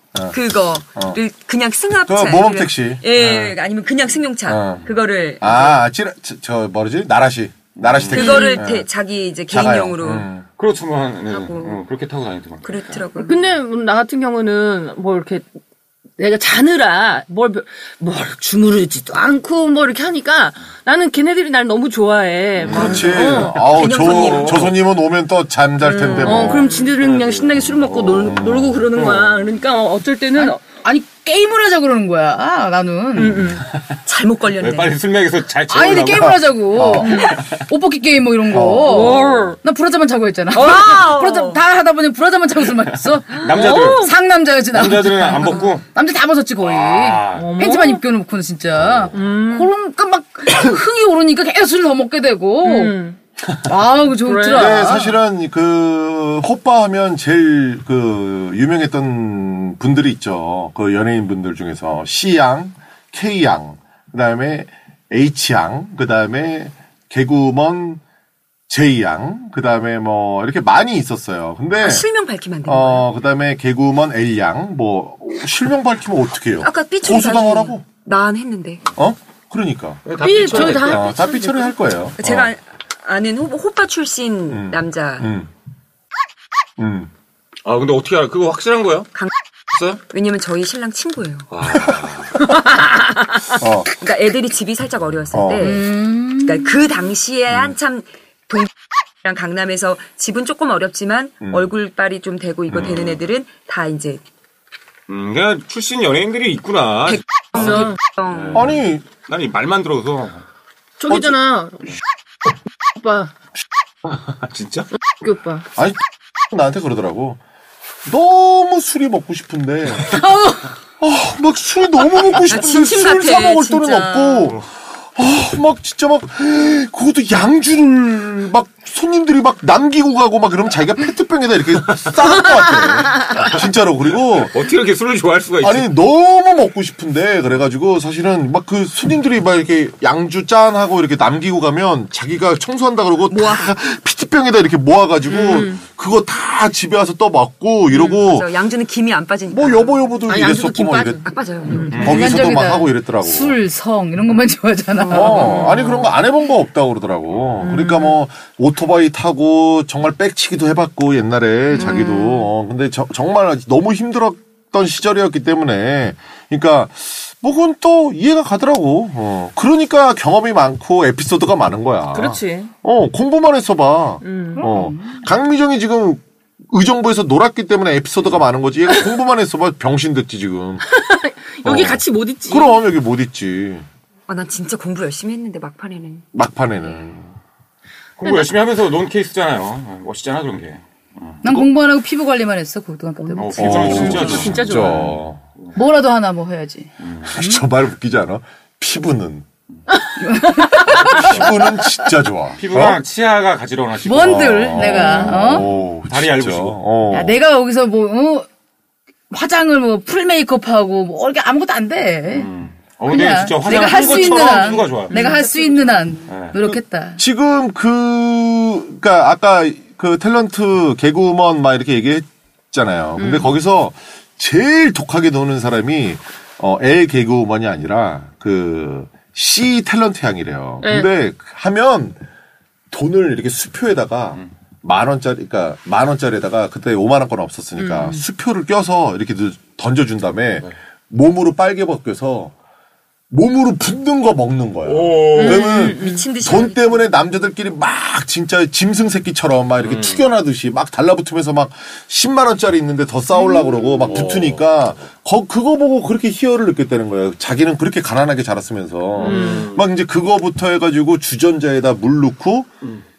그거를 그냥 승합차 그거 어. 모범 택시. 예 아니면 그냥 승용차 어. 그거를 아, 찌라, 저, 저 뭐지? 나라시. 나라시 택시. 그거를 어, 대- 자기 이제 작아요. 개인용으로 음. 그렇지만 네, 하고. 어, 그렇게 타고 다니더만. 그렇더라고요. 근데, 음, 나 같은 경우는, 뭐, 이렇게, 내가 자느라, 뭘, 별- 뭘 주무르지도 않고, 뭐, 이렇게 하니까, 나는 걔네들이 날 너무 좋아해. 음. 그렇지. 어. 아우, 저, 개념 저 손님은 오면 또 음. 잠잘 텐데 뭐. 어, 그럼 지들은 그냥 신나게 술 먹고 놀, 놀고 그러는 거야. 그러니까, 어쩔 때는, 아니 게임을 하자 그러는 거야. 아, 음, 나는. 잘못 왜 걸렸네. 빨리 술 먹여서 잘 아니 근데 어. 재우려고. 게임을 하자고. 옷벗기 게임 뭐 이런 거. 월. 나 브라자만 자고 했잖아. 와우. 브라자 다 하다 보니 브라자만 자고서 막 했어. 남자들 상남자였지 나. 남자들은 안 벗고 남자 다 벗었지 거의. 아. 팬츠만 입혀놓고는 진짜. 그러니까 막 흥이 오르니까 계속 술 더 먹게 되고. 아우 그 좋더라. 근데 네, 사실은 그 호빠 하면 제일 그 유명했던 분들이 있죠. 그 연예인 분들 중에서 C양, K양, 그다음에 H양, 그다음에 개구먼 제이양, 그 다음에 뭐, 이렇게 많이 있었어요. 근데, 아, 실명 밝히면 안 돼요. 어, 그 다음에 개구먼 엘양, 뭐, 실명 밝히면 어떡해요? 아까 삐처리 고소당하라고? 난 했는데 어? 그러니까. 다 삐- 비춰야 저희 다 될까? 어, 다 삐처리 할 거예요. 아, 제가 어. 아는 호, 호빠 출신 남자 음. 음. 아 근데 어떻게 알아? 그거 확실한 거예요? 강 있어요? 왜냐면 저희 신랑 친구예요. 어. 그러니까 애들이 집이 살짝 어려웠을 어. 때, 음. 그러니까 그 당시에 음. 한참 동랑 강남에서 집은 조금 어렵지만 음. 얼굴빨이 좀 되고 이거 되는 애들은 다 이제 음, 그냥 출신 연예인들이 있구나. 음. 어, 아니, 난이 말만 들어서 저기잖아. 오빠, 아, 진짜? 그 오빠. 아니, 나한테 그러더라고. 너무 술이 먹고 싶은데. 아, 막 술이 너무 먹고 싶은데 진심 술 같아, 사먹을 돈은 진짜. 없고. 아, 막 진짜 막 그것도 양주를 막 손님들이 막 남기고 가고 막 그러면 자기가 페트병에다 이렇게 싸는 것 같아. 진짜로. 그리고 어떻게 이렇게 술을 좋아할 수가 있지? 아니 너무 먹고 싶은데 그래가지고 사실은 막 그 손님들이 막 이렇게 양주 짠 하고 이렇게 남기고 가면 자기가 청소한다 그러고 모아 피트병에다 이렇게 모아가지고 음. 그거 다 집에 와서 떠먹고 이러고 그래서 양주는 김이 안 빠지니까 뭐 여보 여보도 아니, 양주도 이랬었고 뭐 음. 막 김밥. 이랬 아 빠져요. 거기서도 막 인간적이다. 하고 이랬더라고. 술, 성 이런 것만 좋아하잖아. 음. 어, 아니 그런 거 안 해본 거 없다고 그러더라고. 그러니까 뭐 오토바이 타고 정말 백치기도 해봤고 옛날에 자기도. 음. 어, 근데 저- 정말 너무 힘들었던 시절이었기 때문에 그러니까 뭐 그건 또 이해가 가더라고. 어, 그러니까 경험이 많고 에피소드가 많은 거야. 그렇지. 음. 어 공부만 했어봐. 어 강미정이 지금 의정부에서 놀았기 때문에 에피소드가 많은 거지. 얘가 공부만 했어봐 병신 됐지 지금. 여기 어. 같이 못 있지. 그럼 여기 못 있지. 아, 난 진짜 공부 열심히 했는데 막판에는 음. 막판에는. 공부 열심히 하면서 논 케이스잖아요. 멋있잖아 그런 게. 난 공부 안 하고 피부 관리만 했어 고등학교 때. 어, 부 비주얼 진짜 진짜 좋아. 진짜 좋아. 어. 뭐라도 하나 뭐 해야지. 아, 저 말 웃기지 않아? 피부는. 피부는 진짜 좋아. 피부랑 치아가 가지런하시고 뭔들 아. 어? 내가 어? 오, 다리 진짜. 얇으시고. 어. 야, 내가 여기서 뭐 어? 화장을 뭐 풀메이크업하고 뭐 이렇게 아무것도 안 돼. 어, 근데 그냥 진짜 내가 화장한 할수 있는 것처럼 한 피부가 좋아. 내가 할 수 있는 한 네. 노력했다. 지금 그, 그니까 아까 그 탤런트 개그우먼 막 이렇게 얘기했잖아요. 근데 거기서 제일 독하게 노는 사람이 어, L 개그우먼이 아니라 그 C 탤런트 향이래요. 네. 근데 하면 돈을 이렇게 수표에다가 만 원짜리, 그러니까 만 원짜리에다가 그때 5만 원권 없었으니까 수표를 껴서 이렇게 넣- 던져준 다음에 몸으로 빨개 벗겨서 몸으로 붓는 거 먹는 거야. 그러면 미친 듯이 돈 때문에 남자들끼리 막 진짜 짐승 새끼처럼 막 이렇게 투견하듯이 막 달라붙으면서 막 10만 원짜리 있는데 더 싸우려고 그러고 막 붙으니까 거 그거 보고 그렇게 희열을 느꼈다는 거예요. 자기는 그렇게 가난하게 자랐으면서 막 이제 그거부터 해가지고 주전자에다 물 넣고